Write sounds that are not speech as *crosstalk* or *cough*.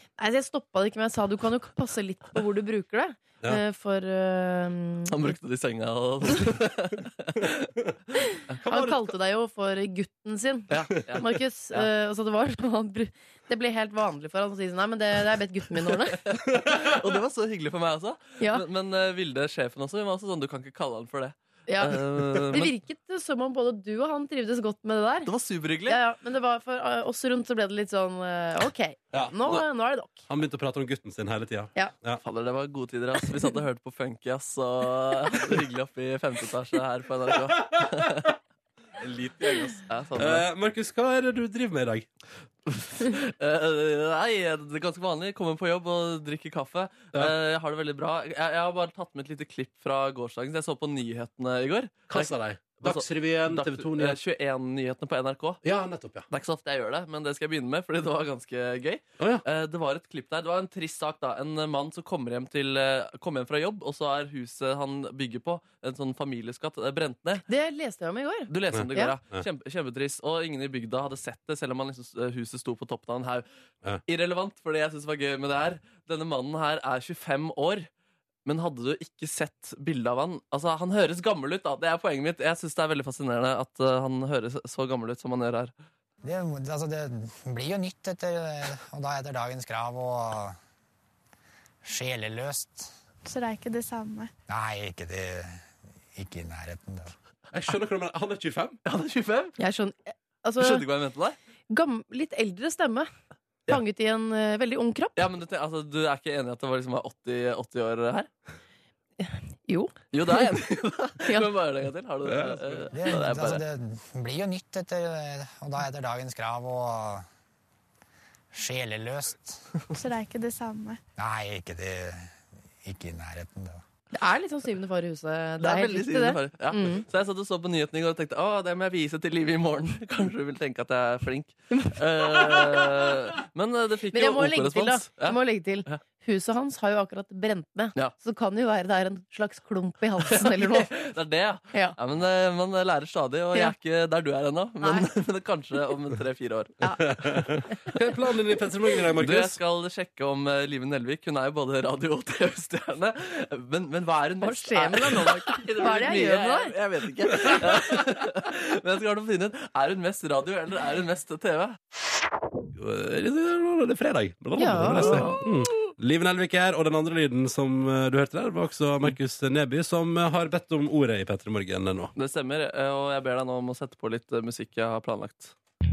Nei, jeg stoppa det ikke, men jeg sa du kan jo passe litt på hvor du bruker det. Ja. Eh, For eh, Han brukte det i senga *laughs* og Hva Han var det- kalte deg jo for gutten sin, ja, ja. Markus. Ja. Eh, og så det var sånn han bru- Det ble helt vanlig for han å si sånn Nei, men det, det har jeg bedt gutten min ordne. *laughs* Og det var så hyggelig for meg også. Ja, Men, men eh, Vilde, sjefen også, hun var også sånn Du kan ikke kalle han for det. ja. Eh, Det men virket som om både du og han trivdes godt med det der. det var superhyggelig. Ja, ja, men det var for eh, oss rundt så ble det litt sånn eh, OK, Ja, nå, nå er det nok. Han begynte å prate om gutten sin hele tida. Faller, det var gode tider, ass. Vi satt og hørte på funky, ass, og *laughs* hadde det hyggelig oppe i femte etasje her på NRK. Ja, sånn. Eh, Markus, hva er det du driver med i dag? Eh, nei, det er ganske vanlig. Komme på jobb og drikke kaffe. Ja. Eh, jeg har det veldig bra. Jeg, jeg har bare tatt med et lite klipp fra gårsdagen. Jeg så på nyhetene i går. Hva sa de? Dagsrevyen, TV 2 Dag- eh, Nyheter 21-nyhetene på NRK. Ja, nettopp, ja. Det er ikke så ofte jeg gjør det, men det skal jeg begynne med, fordi det var ganske gøy. Å, ja. Eh, Det var et klipp der, det var en trist sak da En eh, mann som kommer hjem, til, eh, kommer hjem fra jobb Og så er huset han bygger på En sånn familieskatt, eh, brent ned Det leste jeg om i går. Du leser om det i går, Ja. ja Kjempe, Kjempetrist, og ingen i bygda hadde sett det Selv om han liksom, s- eh, huset sto på toppen av en haug Ja. Irrelevant, for det jeg synes var gøy med det her Denne mannen her er 25 år men hadde du ikke sett bildet av han Altså, han høres gammel ut da Det er poenget mitt Jeg synes det er veldig fascinerende at eh, han høres så gammel ut som han gjør her *laughs* Det, altså det blir jo nytt etter, eh, og da etter dagens krav og sjeleløst. Så det er ikke det samme. Nei, ikke, det, ikke i nærheten. Det. Jeg skjønner hva du mener. Han er 25? Ja, han er 25 Jeg skjønner eh, Du skjønte Altså, ikke hva jeg mente der? gam, litt eldre stemme. Fanget i en eh, veldig ung kropp. Ja, men du, ten- altså, du er ikke enig i at det var liksom var 80, 80 år her? Jo. Jo, det er jeg enig i. *laughs* Ja. Men bare det en gang til. Har du det? Ja, Eh, Det, det er altså bare... det blir jo nytt etter, eh, og da etter dagens krav og sjeleløst. Så det er ikke det samme. Nei, ikke, det, ikke i nærheten. Det. Det er litt sånn syvende far i huset. Det er Det er helt veldig riktig, siden det. for- Ja. Mm. Så jeg satt og så på nyhetene i går og tenkte Å, det må jeg vise til livet i morgen. *laughs* Kanskje du vil tenke at *laughs* jeg er flink. Eh, men eh, det fikk Men jeg jo må legge til, da. OK-respons. Jeg må legge til. Huset hans har jo akkurat brent ned, Ja. så det kan jo være det er en slags klump i halsen eller noe. det er det, ja. Ja. *laughs* ja men eh, Man lærer stadig, og jeg Ja. er ikke der du er ennå. Men, *laughs* men kanskje om tre-fire år. Hva er planen din i Petter Morgen i dag, Du, jeg Markus? skal sjekke om eh, Live Nelvik. Hun er jo både radio- og TV-stjerne. Men, men hva er hun mest? skjer med deg nå, Markus? *laughs* Nei, Hva er det jeg blir gjør mye. med deg? Jeg, jeg vet ikke. *laughs* men jeg skal klare å finne ut er hun mest radio eller er hun mest TV. Eh, Det er fredag. Ja. Mm. Liv Nelvik er her, og den andre lyden som eh, du hørte der, var også Markus Neby, som eh, har bedt om ordet i Petter Morgen nå. Det stemmer, eh, og jeg ber deg nå om å sette på litt eh, musikk jeg har planlagt.